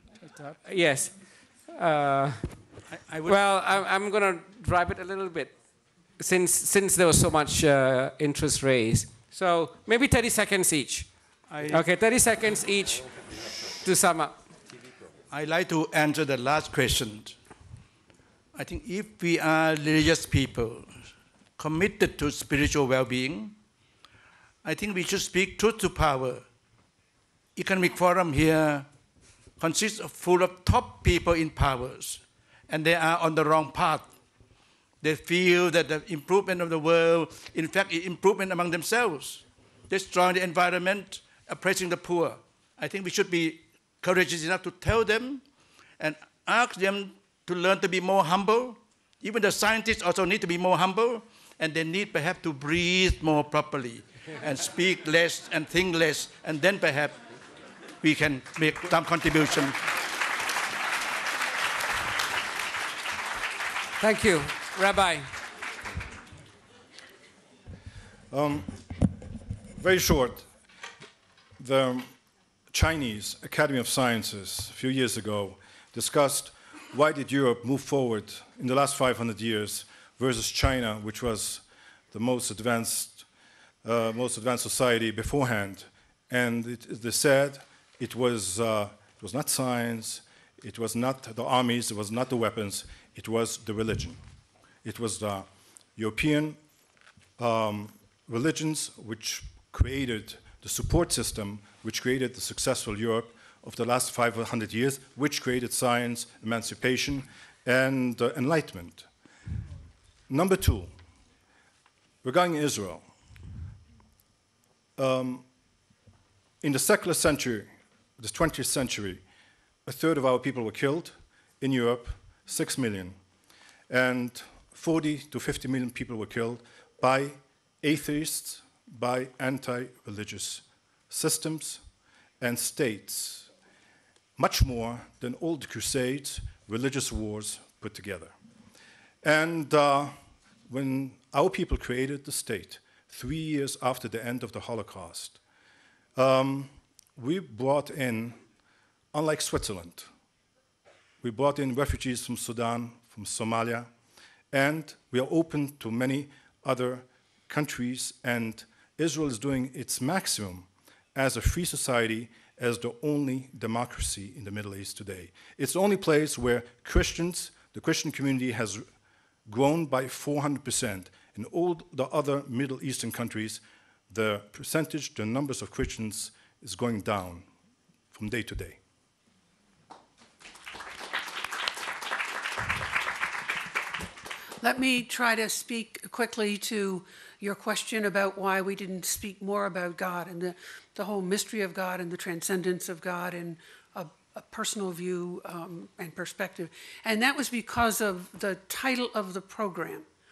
yes. Uh, I would- well, I'm, I'm going to drive it a little bit since, since there was so much uh, interest raised. So maybe 30 seconds each. I- okay, 30 seconds each to sum up. I'd like to answer the last question. I think if we are religious people committed to spiritual well-being, I think we should speak truth to power. Economic Forum here consists of full of top people in powers, and they are on the wrong path. They feel that the improvement of the world, in fact, is improvement among themselves, destroying the environment, oppressing the poor. I think we should be courageous enough to tell them and ask them to learn to be more humble. Even the scientists also need to be more humble, and they need perhaps to breathe more properly and speak less and think less, and then perhaps we can make some contribution. Thank you. Rabbi. Um, very short. The Chinese Academy of Sciences a few years ago discussed why did Europe move forward in the last 500 years versus China, which was the most advanced, uh, most advanced society beforehand. And it, they said it was, uh, it was not science, it was not the armies, it was not the weapons, it was the religion. It was the European um, religions which created the support system, which created the successful Europe of the last 500 years, which created science, emancipation, and uh, enlightenment. Number two, regarding Israel, um, in the secular century, the 20th century, a third of our people were killed in Europe, six million, and 40 to 50 million people were killed by atheists, by anti religious systems and states, much more than all the crusades, religious wars put together. And uh, when our people created the state, three years after the end of the Holocaust, um, we brought in, unlike Switzerland, we brought in refugees from Sudan, from Somalia, and we are open to many other countries, and Israel is doing its maximum as a free society, as the only democracy in the Middle East today. It's the only place where Christians, the Christian community, has grown by 400%. In all the other Middle Eastern countries, the percentage, the numbers of Christians is going down from day to day. Let me try to speak quickly to your question about why we didn't speak more about God and the, the whole mystery of God and the transcendence of God and a, a personal view um, and perspective. And that was because of the title of the program.